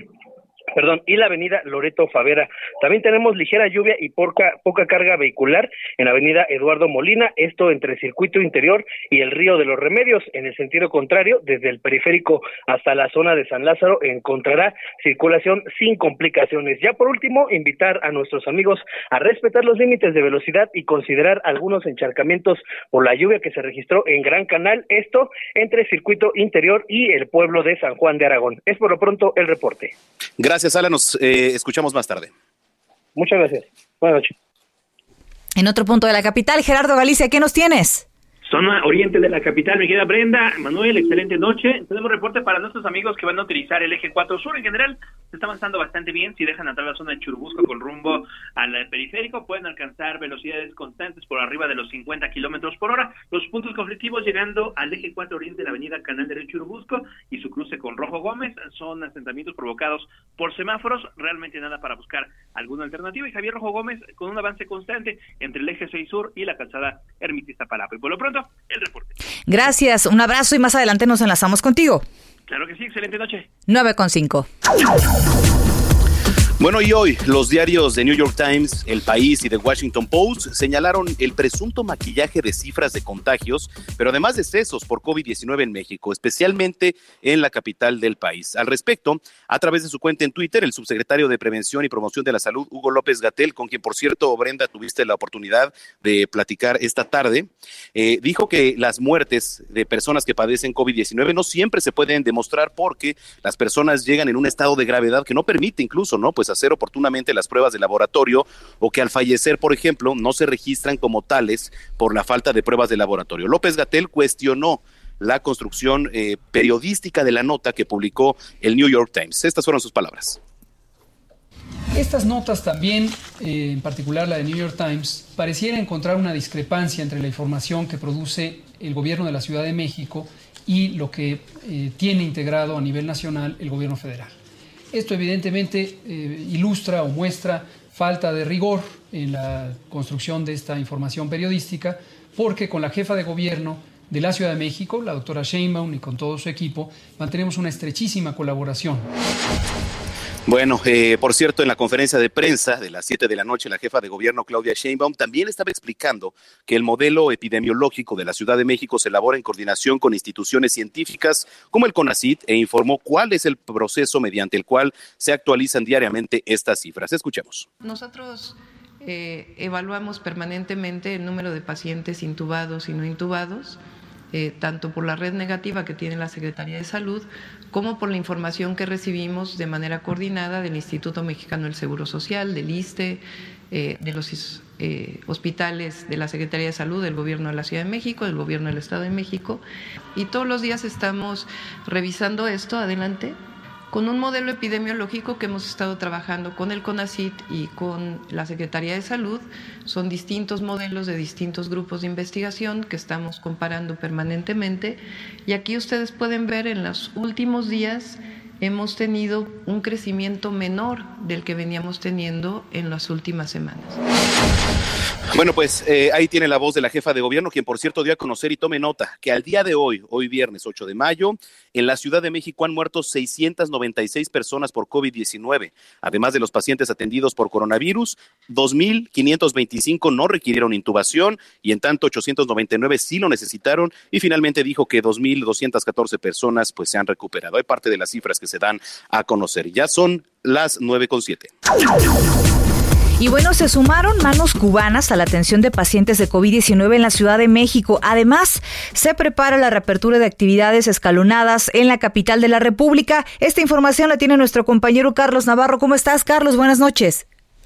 Perdón, y la avenida Loreto Favera. También tenemos ligera lluvia y poca, poca carga vehicular en la avenida Eduardo Molina, esto entre Circuito Interior y el Río de los Remedios. En el sentido contrario, desde el periférico hasta la zona de San Lázaro, encontrará circulación sin complicaciones. Ya por último, invitar a nuestros amigos a respetar los límites de velocidad y considerar algunos encharcamientos por la lluvia que se registró en Gran Canal, esto entre Circuito Interior y el pueblo de San Juan de Aragón. Es por lo pronto el reporte. Gracias, Alan. Nos eh, escuchamos más tarde. Muchas gracias. Buenas noches. En otro punto de la capital, Gerardo Galicia, ¿qué nos tienes? Zona oriente de la capital, mi querida Brenda, Manuel, excelente noche. Tenemos reporte para nuestros amigos que van a utilizar el eje 4 sur. En general, se está avanzando bastante bien. Si dejan entrar la zona de Churubusco con rumbo al periférico, pueden alcanzar velocidades constantes por arriba de los 50 kilómetros por hora. Los puntos conflictivos llegando al eje 4 oriente de la avenida Canal de Churubusco y su cruce con Rojo Gómez son asentamientos provocados por semáforos. Realmente nada para buscar alguna alternativa. Y Javier Rojo Gómez con un avance constante entre el eje 6 sur y la calzada Ermita Iztapalapa. Y por lo pronto, El reporte. Gracias, un abrazo y más adelante nos enlazamos contigo. Claro que sí, excelente noche. 9 con 5. Bueno, y hoy los diarios de New York Times, El País y The Washington Post señalaron el presunto maquillaje de cifras de contagios, pero además de excesos por COVID-19 en México, especialmente en la capital del país. Al respecto, a través de su cuenta en Twitter, el subsecretario de Prevención y Promoción de la Salud, Hugo López Gatel, con quien, por cierto, Brenda, tuviste la oportunidad de platicar esta tarde, eh, dijo que las muertes de personas que padecen COVID-19 no siempre se pueden demostrar porque las personas llegan en un estado de gravedad que no permite incluso, ¿no? Pues hacer oportunamente las pruebas de laboratorio o que al fallecer, por ejemplo, no se registran como tales por la falta de pruebas de laboratorio. López Gatel cuestionó la construcción eh, periodística de la nota que publicó el New York Times. Estas fueron sus palabras. Estas notas también, eh, en particular la de New York Times, pareciera encontrar una discrepancia entre la información que produce el gobierno de la Ciudad de México y lo que eh, tiene integrado a nivel nacional el gobierno federal. Esto evidentemente eh, ilustra o muestra falta de rigor en la construcción de esta información periodística, porque con la jefa de gobierno de la Ciudad de México, la doctora Sheinbaum, y con todo su equipo, mantenemos una estrechísima colaboración. Bueno, eh, por cierto, en la conferencia de prensa de las 7 de la noche, la jefa de gobierno Claudia Sheinbaum también estaba explicando que el modelo epidemiológico de la Ciudad de México se elabora en coordinación con instituciones científicas como el CONACIT e informó cuál es el proceso mediante el cual se actualizan diariamente estas cifras. Escuchemos. Nosotros eh, evaluamos permanentemente el número de pacientes intubados y no intubados eh, tanto por la red negativa que tiene la Secretaría de Salud, como por la información que recibimos de manera coordinada del Instituto Mexicano del Seguro Social, del ISTE, eh, de los eh, hospitales de la Secretaría de Salud, del Gobierno de la Ciudad de México, del Gobierno del Estado de México. Y todos los días estamos revisando esto. Adelante con un modelo epidemiológico que hemos estado trabajando con el CONACIT y con la Secretaría de Salud. Son distintos modelos de distintos grupos de investigación que estamos comparando permanentemente. Y aquí ustedes pueden ver en los últimos días hemos tenido un crecimiento menor del que veníamos teniendo en las últimas semanas. Bueno, pues eh, ahí tiene la voz de la jefa de gobierno, quien por cierto dio a conocer y tome nota que al día de hoy, hoy viernes 8 de mayo, en la Ciudad de México han muerto 696 personas por COVID-19. Además de los pacientes atendidos por coronavirus, 2.525 no requirieron intubación y en tanto 899 sí lo necesitaron y finalmente dijo que 2.214 personas pues se han recuperado. Hay parte de las cifras que se dan a conocer. Ya son las 9.7. Y bueno, se sumaron manos cubanas a la atención de pacientes de COVID-19 en la Ciudad de México. Además, se prepara la reapertura de actividades escalonadas en la capital de la República. Esta información la tiene nuestro compañero Carlos Navarro. ¿Cómo estás, Carlos? Buenas noches.